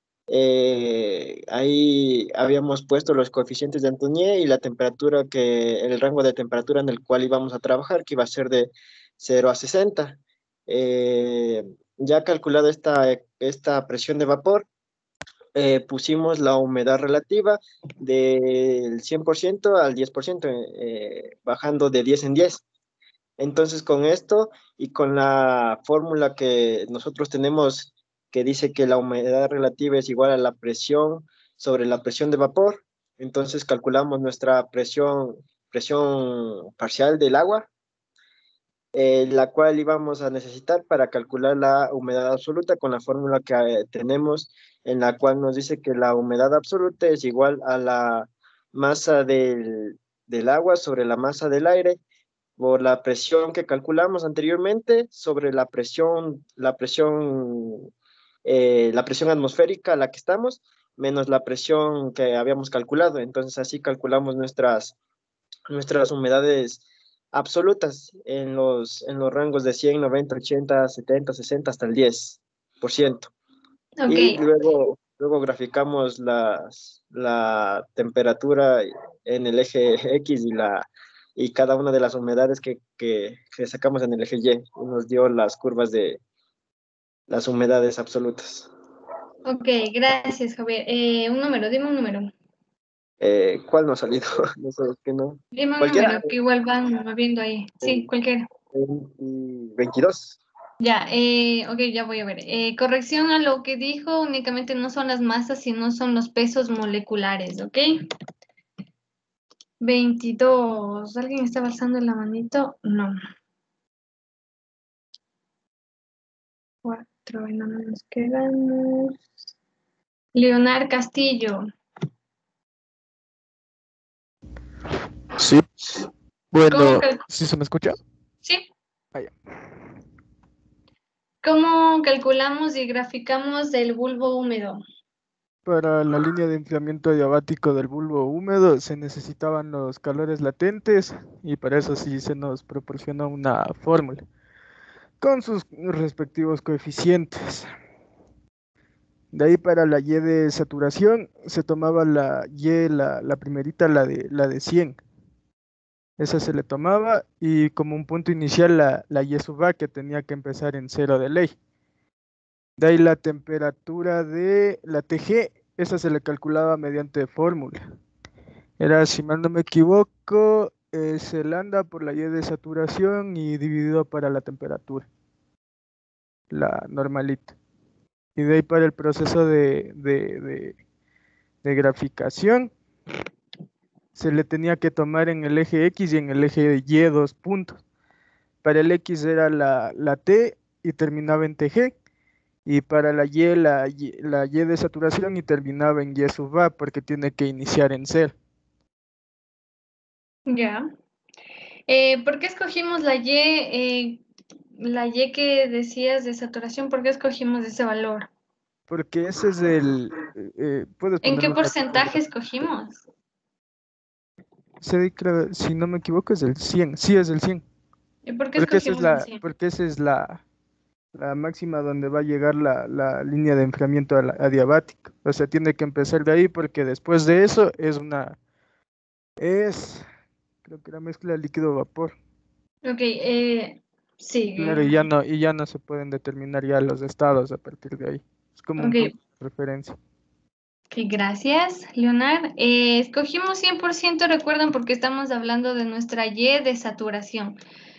Eh, ahí habíamos puesto los coeficientes de Antonier y la temperatura que, el rango de temperatura en el cual íbamos a trabajar, que iba a ser de 0 a 60. Eh, ya calculada esta, esta presión de vapor, eh, pusimos la humedad relativa del 100% al 10%, eh, bajando de 10 en 10. Entonces, con esto y con la fórmula que nosotros tenemos que dice que la humedad relativa es igual a la presión sobre la presión de vapor, entonces calculamos nuestra presión, presión parcial del agua, eh, la cual íbamos a necesitar para calcular la humedad absoluta con la fórmula que eh, tenemos, en la cual nos dice que la humedad absoluta es igual a la masa del, del agua sobre la masa del aire por la presión que calculamos anteriormente sobre la presión, la presión, eh, la presión atmosférica a la que estamos, menos la presión que habíamos calculado. Entonces así calculamos nuestras, nuestras humedades absolutas en los, en los rangos de 100, 90, 80, 70, 60 hasta el 10%. Y luego, luego graficamos las, la temperatura en el eje X y, la, y cada una de las humedades que, que, que sacamos en el eje Y. Y nos dio las curvas de las humedades absolutas. Ok, gracias, Javier. Eh, un número, dime un número. Eh, ¿Cuál no ha salido? no sé, que no. Dime número que igual van moviendo ahí. Sí, cualquiera. 22. Ya, eh, ok, ya voy a ver. Eh, corrección a lo que dijo, únicamente no son las masas, sino son los pesos moleculares, ¿ok? 22. ¿Alguien está alzando la manito? No. Cuatro, y no nos quedamos. Leonard Castillo. Sí. Bueno, ¿Cómo cal- ¿sí se me escucha? Sí. Ya. ¿Cómo calculamos y graficamos el bulbo húmedo? Para la línea de enfriamiento adiabático del bulbo húmedo se necesitaban los calores latentes y para eso sí se nos proporciona una fórmula con sus respectivos coeficientes. De ahí para la Y de saturación se tomaba la Y, la, la primerita, la de, la de 100. Esa se le tomaba y como un punto inicial la, la Y sub A que tenía que empezar en cero de ley. De ahí la temperatura de la TG, esa se le calculaba mediante fórmula. Era, si mal no me equivoco, es el lambda por la Y de saturación y dividido para la temperatura. La normalita. Y de ahí para el proceso de, de, de, de graficación, se le tenía que tomar en el eje X y en el eje Y dos puntos. Para el X era la, la T y terminaba en TG. Y para la Y, la Y, la Y de saturación y terminaba en Y sub A porque tiene que iniciar en cero. Ya. Eh, ¿por qué escogimos la Y, eh, la Y que decías de saturación? ¿Por qué escogimos ese valor? Porque ese es el... eh, eh, ¿puedes ¿En qué porcentaje escogimos? Se si no me equivoco es el 100. Sí, es el 100. ¿Y por qué Porque esa es la, el 100? porque esa es la, la máxima donde va a llegar la, la línea de enfriamiento a la-. O sea, tiene que empezar de ahí porque después de eso es una... Es... Creo que la mezcla líquido-vapor. Ok, eh, sí. Claro, y ya no, y ya no se pueden determinar ya los estados a partir de ahí. Es como un Ok. punto de referencia. Gracias, Leonard. Eh, escogimos 100%, recuerden, porque estamos hablando de nuestra Y de saturación.